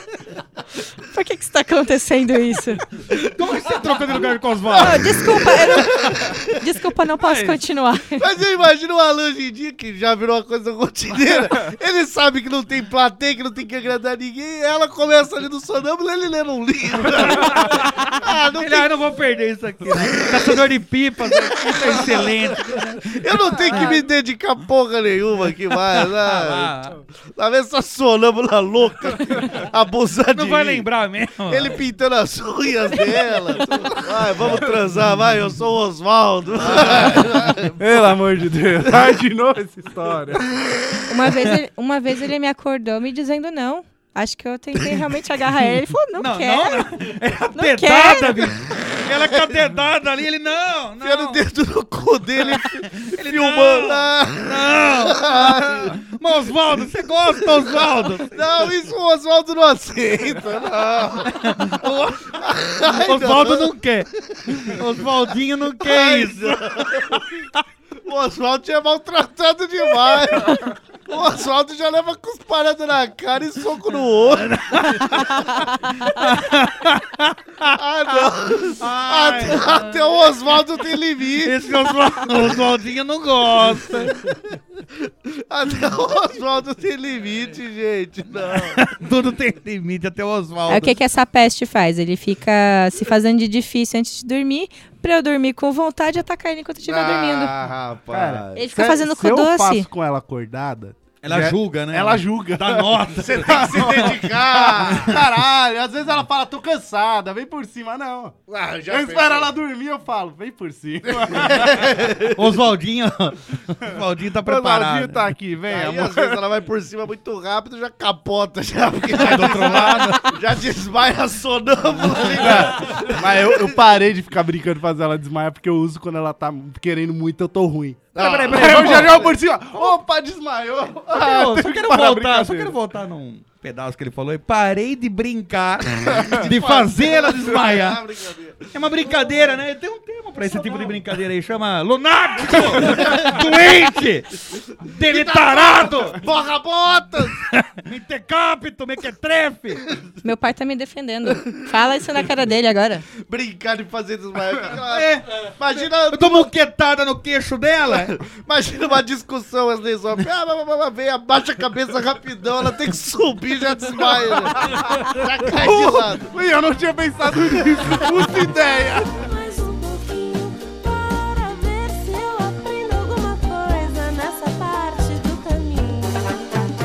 Por que que está acontecendo isso? Como que você trocou de lugar com o Oswaldo? Ô, desculpa, eu não... Desculpa, não posso continuar. Mas eu imagino o Alan hoje em dia, que já virou uma coisa rotineira. Ele sabe que não tem plateia, que não tem que agradar ninguém. Ela começa ali no sonâmbulo, ele lendo um livro. ah, não Ele, ah, eu não vou perder isso aqui. né? Caçador de pipas, isso é excelente. tem- eu não tenho que me dedicar porra nenhuma aqui mais. Né? Ah, Lá vem essa sonâmbula louca, abusada não vai lembrar mesmo. Ele pintando as unhas dela. Vai, vamos transar, vai, eu sou o Oswaldo. Pelo amor de Deus. Ai, de novo essa história. Uma vez, ele, uma vez ele me acordou me dizendo não. Acho que eu tentei realmente agarrar ele. Ele falou, não, Não, quero. não. Não É a dedada, quero. bicho. Ela com a dedada ali, ele não, não. Enfiando o dedo no cu dele, ele filmando. Não, não. Mas, Osvaldo, você gosta, Osvaldo? Não, isso o Oswaldo não aceita, não. Ai, Osvaldo não quer. Osvaldinho Então, não quer isso. O Oswaldo tinha maltratado demais. O Oswaldo já leva cusparada na cara e soco no olho. ah, não. Até, até o Oswaldo tem limite. Esse Osvaldo, Osvaldinho não gosta. Até o Oswaldo tem limite, gente. Não. Tudo tem limite, até o Osvaldo. Aí o que, que essa peste faz? Ele fica se fazendo de difícil antes de dormir, pra eu dormir com vontade e atacar ele enquanto eu estiver dormindo. Ah, rapaz. Ele fica Se- fazendo se cu eu doce. passo com ela acordada, Ela Já- julga, né? ela julga. Dá nota. Você tem que se dedicar. Caralho, às vezes ela fala, tô cansada, vem por cima. Não. Ah, já eu fez. espero ela dormir, eu falo, vem por cima. Osvaldinho, Osvaldinho tá Preparadinho preparado. tá aqui, vem, Aí, amor. às vezes ela vai por cima muito rápido, já capota, já, porque já do outro lado, já desmaia a sonâmbula ali. né? Mas eu, eu parei de ficar brincando fazer ela desmaiar, porque eu uso quando ela tá querendo muito, eu tô ruim. peraí, Aí eu já jogo por cima. Opa, desmaiou. Ah, Ô, teve só que quero parar a voltar, só brincadeira. quero voltar num pedaço que ele falou. e Parei de brincar, de fazer ela desmaiar. É uma brincadeira, né? Tem um tema pra esse tipo de brincadeira aí. Chama lunático, doente, Tá delitarado, Porra, botas! mentecapto, mequetrefe. Meu pai tá me defendendo. Fala isso na cara dele agora. Brincar de fazer desmaiar. É, Imagina, eu dou moquetada no queixo dela. imagina uma discussão, as leis homens. Ah, mas, mas, mas, vem, abaixa a cabeça rapidão, ela tem que subir, já desmaia. Já, já cai de lado. Ih, Eu não tinha pensado nisso. Puta ideia. Mais um pouquinho para ver se eu aprendo alguma coisa nessa parte do caminho.